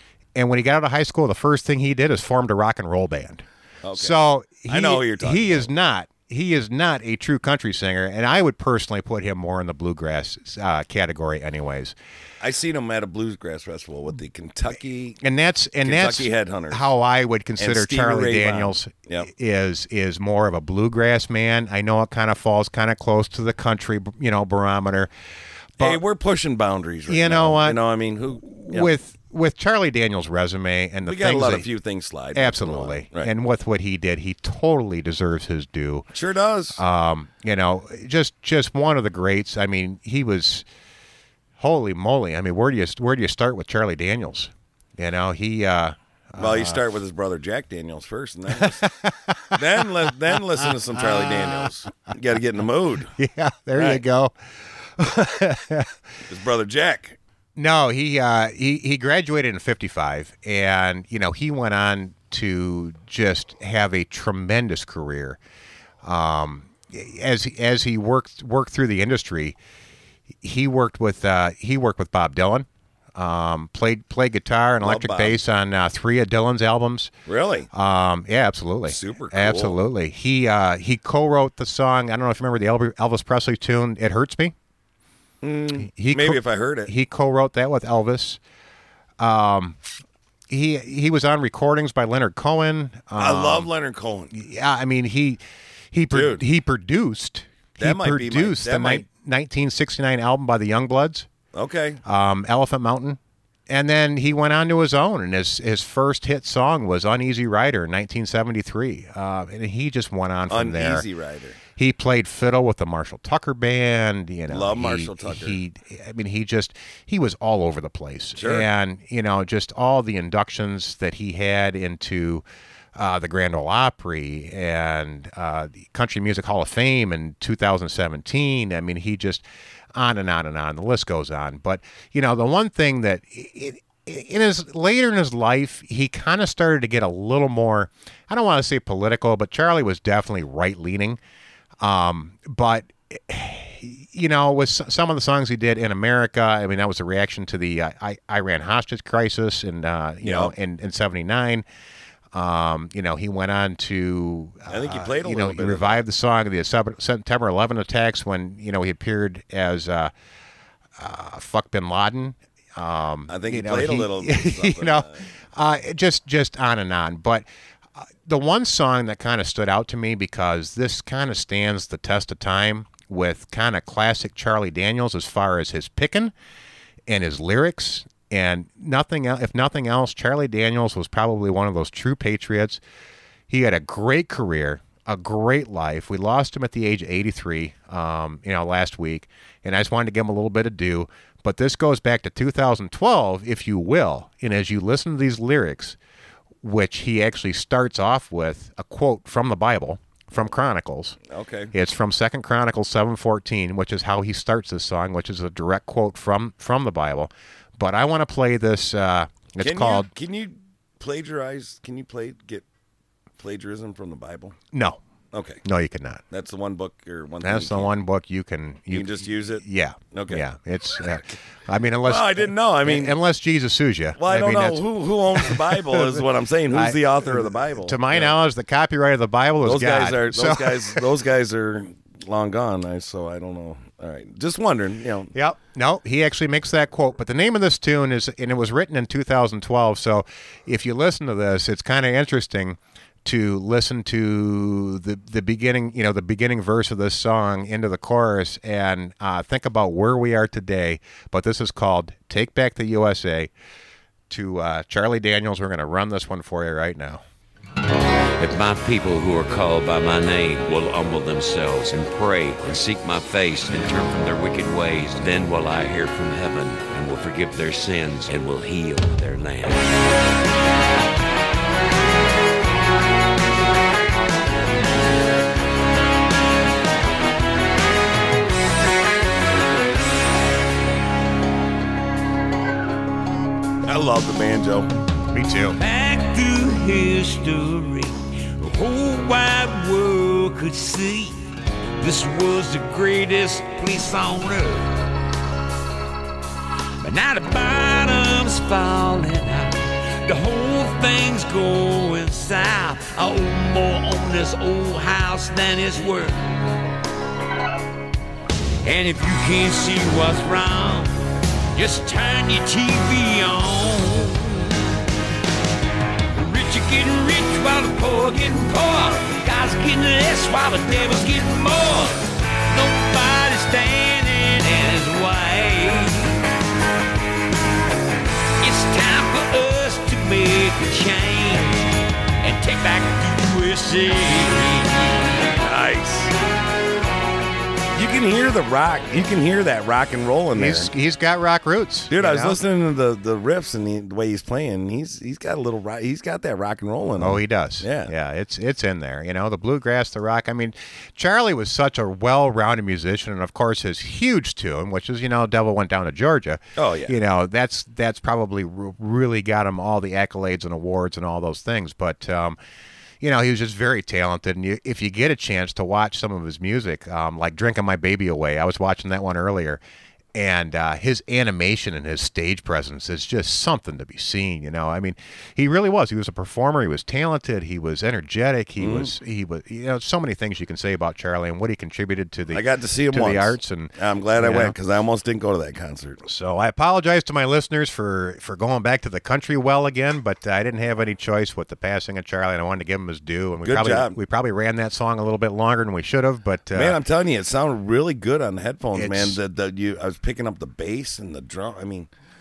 And when he got out of high school, the first thing he did is formed a rock and roll band. So he, I know who you're talking He is not. He is not a true country singer, and I would personally put him more in the bluegrass uh, category, anyways. I seen him at a bluesgrass festival with the Kentucky. and that's and Kentucky that's Headhunters. how I would consider Stevie Charlie Ray Vaughan. Daniels Yep. is is more of a bluegrass man. I know it kind of falls kind of close to the country, you know, barometer. But hey, we're pushing boundaries. Right You know now. what? You know, I mean, who yeah. with with Charlie Daniels' resume and the we things got to let that, a few things slide. absolutely, right? and with what he did, he totally deserves his due. sure does. Um, you know, just just one of the greats. I mean, he was holy moly. I mean, where do you where do you start with Charlie Daniels? You know, he uh, well, you start with his brother Jack Daniels first, and then listen, then, li- then listen to some Charlie Daniels. You got to get in the mood. yeah, there you Right. go. His brother Jack. No, he uh, he he graduated in '55, and you know he went on to just have a tremendous career. Um, as as he worked worked through the industry, he worked with uh, he worked with Bob Dylan. Um, played played guitar and Love electric Bob. bass on uh, three of Dylan's albums. Really? Um, yeah, absolutely. Super cool. Absolutely. He uh, he co-wrote the song. I don't know if you remember the Elv- Elvis Presley tune "It Hurts Me." he Mm, Maybe co- if I heard it. He co-wrote that with Elvis. Um, he he was on recordings by Leonard Cohen. Um, I love Leonard Cohen. Yeah, I mean he he pro- Dude. he produced he That might be my- produced that the might- ni- 1969 album by the Youngbloods, Okay. um, Elephant Mountain. And then he went on to his own, and his, his first hit song was "Uneasy Rider" in 1973, uh, and he just went on from there. Uneasy Rider. He played fiddle with the Marshall Tucker band. You know, Love he- Marshall Tucker. He, I mean, he just he was all over the place, Sure. and you know, just all the inductions that he had into uh, the Grand Ole Opry and uh, the Country Music Hall of Fame in 2017. I mean, he just on and on and on. The list goes on. But you know, the one thing that it, in his later in his life, he kind of started to get a little more. I don't want to say political, but Charlie was definitely right leaning. Um, but you know, with s- some of the songs he did in America, I mean, that was a reaction to the uh, I- Iran hostage crisis, and uh, you know, Yep. in in '79. Um, you know, he went on to. I think he uh, played a you little know, He bit of revived the song of the Sep- September 11 attacks when you know he appeared as uh, uh, "Fuck Bin Laden." Um, I think you he played a little something, you know, uh, uh, it just just on and on. But uh, the one song that kind of stood out to me because this kind of stands the test of time with kind of classic Charlie Daniels as far as his picking and his lyrics and nothing else. If nothing else, Charlie Daniels was probably one of those true patriots. He had a great career, a great life. We lost him at the age of 83, um, you know, last week, and I just wanted to give him a little bit of due. But this goes back to 2012, if you will. And as you listen to these lyrics, which he actually starts off with a quote from the Bible, from Chronicles. Okay. It's from Second Chronicles seven fourteen, which is how he starts this song, which is a direct quote from from the Bible. But I want to play this. Uh, it's can called You, can you plagiarize? Can you play get plagiarism from the Bible? No, Okay. no, you cannot. That's the one book or one. thing That's you the can't- one book you can You can just use it. yeah Okay. yeah. It's uh, I mean unless Well, I didn't know. I mean, unless Jesus sues you. well, I, don't mean, know that's- who who owns the Bible is what I'm saying. Who's I- the author of the Bible? To my Yeah. knowledge, the copyright of the Bible is those God. guys are those So- guys those guys are long gone. I so I don't know. All right, just wondering. You know, Yep. No, he actually makes that quote. But the name of this tune is, and it was written in 2012. So if you listen to this, it's kind of interesting to listen to the the beginning, you know, the beginning verse of this song into the chorus, and uh, think about where we are today. But this is called "Take Back the USA." To uh, Charlie Daniels, we're going to run this one for you right now. If my people who are called by my name will humble themselves and pray and seek my face and turn from their wicked ways, then will I hear from heaven and will forgive their sins and will heal their land. I love the banjo. Me too. Back through history, the whole wide world could see this was the greatest place on earth. But now the bottom's falling out, the whole thing's going south. I owe more on this old house than it's worth. And if you can't see what's wrong, just turn your TV on. The rich are getting rich while the poor are getting poor. God's getting less while the devil's getting more. Nobody's standing in his way. It's time for us to make a change and take back the USA. Nice. You can hear the rock. You can hear that rock and roll in there. He's he's got rock roots. Dude, you I was know? listening to the, the riffs and the, the way he's playing. He's he's got a little rock. He's got that rock and roll in him. Oh, he does. Yeah. yeah. It's it's in there. You know, the bluegrass, the rock. I mean, Charlie was such a well-rounded musician, and of course, his huge tune, which is you know, "Devil Went Down to Georgia." Oh, yeah. You know, that's that's probably r- really got him all the accolades and awards and all those things. But um, you know, he was just very talented. And you, if you get a chance to watch some of his music, um, like "Drinking My Baby Away," I was watching that one earlier. and uh, his animation and his stage presence is just something to be seen. You know, I mean, he really was. He was a performer. He was talented. He was energetic. He Mhm. was he was you know so many things you can say about Charlie and what he contributed to the. I got to see him to once. the arts, and I'm glad I you went know. because I almost didn't go to that concert. So I apologize to my listeners for for going back to the country well again, but I didn't have any choice with the passing of Charlie, and I wanted to give him his due. And we Good probably job. we probably ran that song a little bit longer than we should have, but uh, man, I'm telling you, it sounded really good on the headphones, man. It's- The, the, you, I was picking up the bass and the drum. I mean,